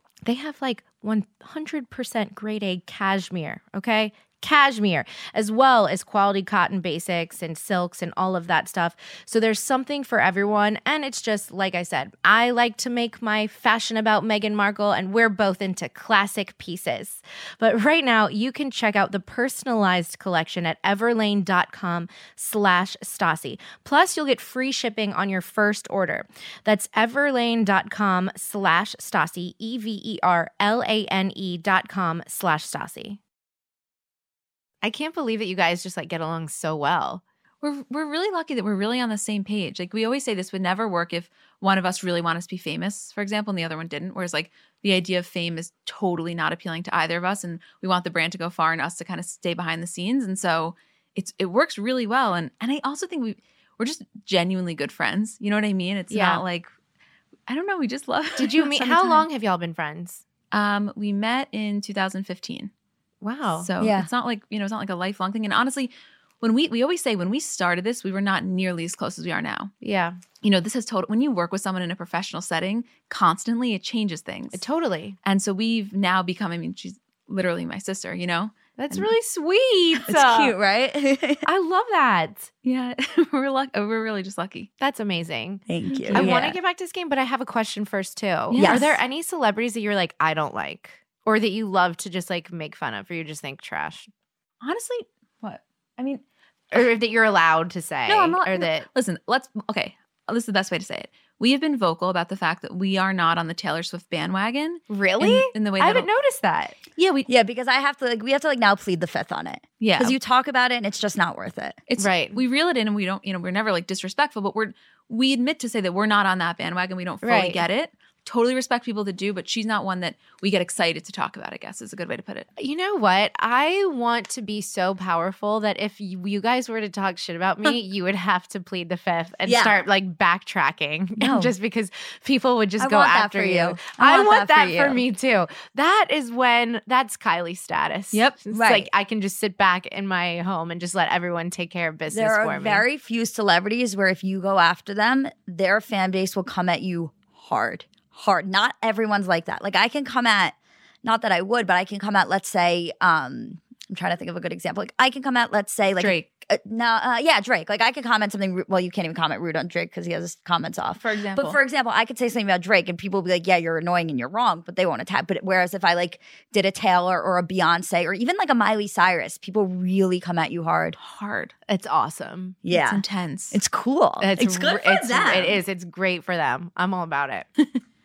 They have like 100% grade A cashmere, okay? Cashmere, as well as quality cotton basics and silks and all of that stuff. So there's something for everyone. And it's just like I said, I like to make my fashion about Meghan Markle, and we're both into classic pieces. But right now, you can check out the personalized collection at everlane.com slash Stasi. Plus, you'll get free shipping on your first order. That's everlane.com slash Stasi, E V E R L A N E dot com slash Stasi. I can't believe that you guys just like get along so well. we're we're really lucky that we're really on the same page. Like we always say this would never work if one of us really wanted to be famous, for example, and the other one didn't. Whereas like the idea of fame is totally not appealing to either of us and we want the brand to go far and us to kind of stay behind the scenes. And so it's it works really well. And and I also think we we're just genuinely good friends. You know what I mean? It's Yeah. not like I don't know. We just love. Did you meet? meet? How long have y'all been friends? Um, we met in 2015. Wow. So Yeah. it's not like, you know, it's not like a lifelong thing. And honestly, when we we always say when we started this, we were not nearly as close as we are now. yeah, You know, this has total when you work with someone in a professional setting constantly, it changes things. totally. and so we've now become, I mean, she's literally my sister, you know? That's And- really sweet. It's cute, right? I love that. Yeah. we're luck we're really just lucky. That's amazing. Thank you. I want to Yeah. get back to this game, but I have a question first too. Are Yes. there any celebrities that you're like I don't like, or that you love to just like make fun of, or you just think trash, Honestly, what? I mean, or that you're allowed to say? No, I'm not- Or no. that listen, let's okay. This is the best way to say it. We have been vocal about the fact that we are not on the Taylor Swift bandwagon. in- really? In, the way I that haven't noticed that. Yeah, we yeah, because I have to like we have to like now plead the fifth on it yeah. because you talk about it and it's just not worth it. It's Right. We reel it in, and we don't. You know, we're never like disrespectful, but we're we admit to say that we're not on that bandwagon. We don't fully Right. get it. Totally respect people that do, but she's not one that we get excited to talk about. I guess is a good way to put it. You know what? I want to be so powerful that if you, you guys were to talk shit about me, you would have to plead the fifth and Yeah. start like backtracking. No. just because people would just I go want that after for you. you. I, I want, want that, that for, for you. me too. That is when that's Kylie status. Yep, It's right. like I can just sit back in my home and just let everyone take care of business There for me. are very few celebrities where if you go after them, their fan base will come at you hard, hard. Not everyone's like that. Like I can come at, not that I would, but I can come at, let's say, um, I'm trying to think of a good example. Like I can come at, let's say, like Drake, Uh, no, uh, yeah, Drake. Like I could comment something. ru- Well, you can't even comment rude on Drake because he has his comments off. for example. But for example, I could say something about Drake and people would be like, yeah, you're annoying and you're wrong, but they won't attack. But whereas if I like did a Taylor or a Beyonce or even like a Miley Cyrus, people really come at you hard. hard, it's awesome. it's Yeah. intense. It's cool. Oh, It's, good r- for it's, them. It is. It's great for them. I'm all about it.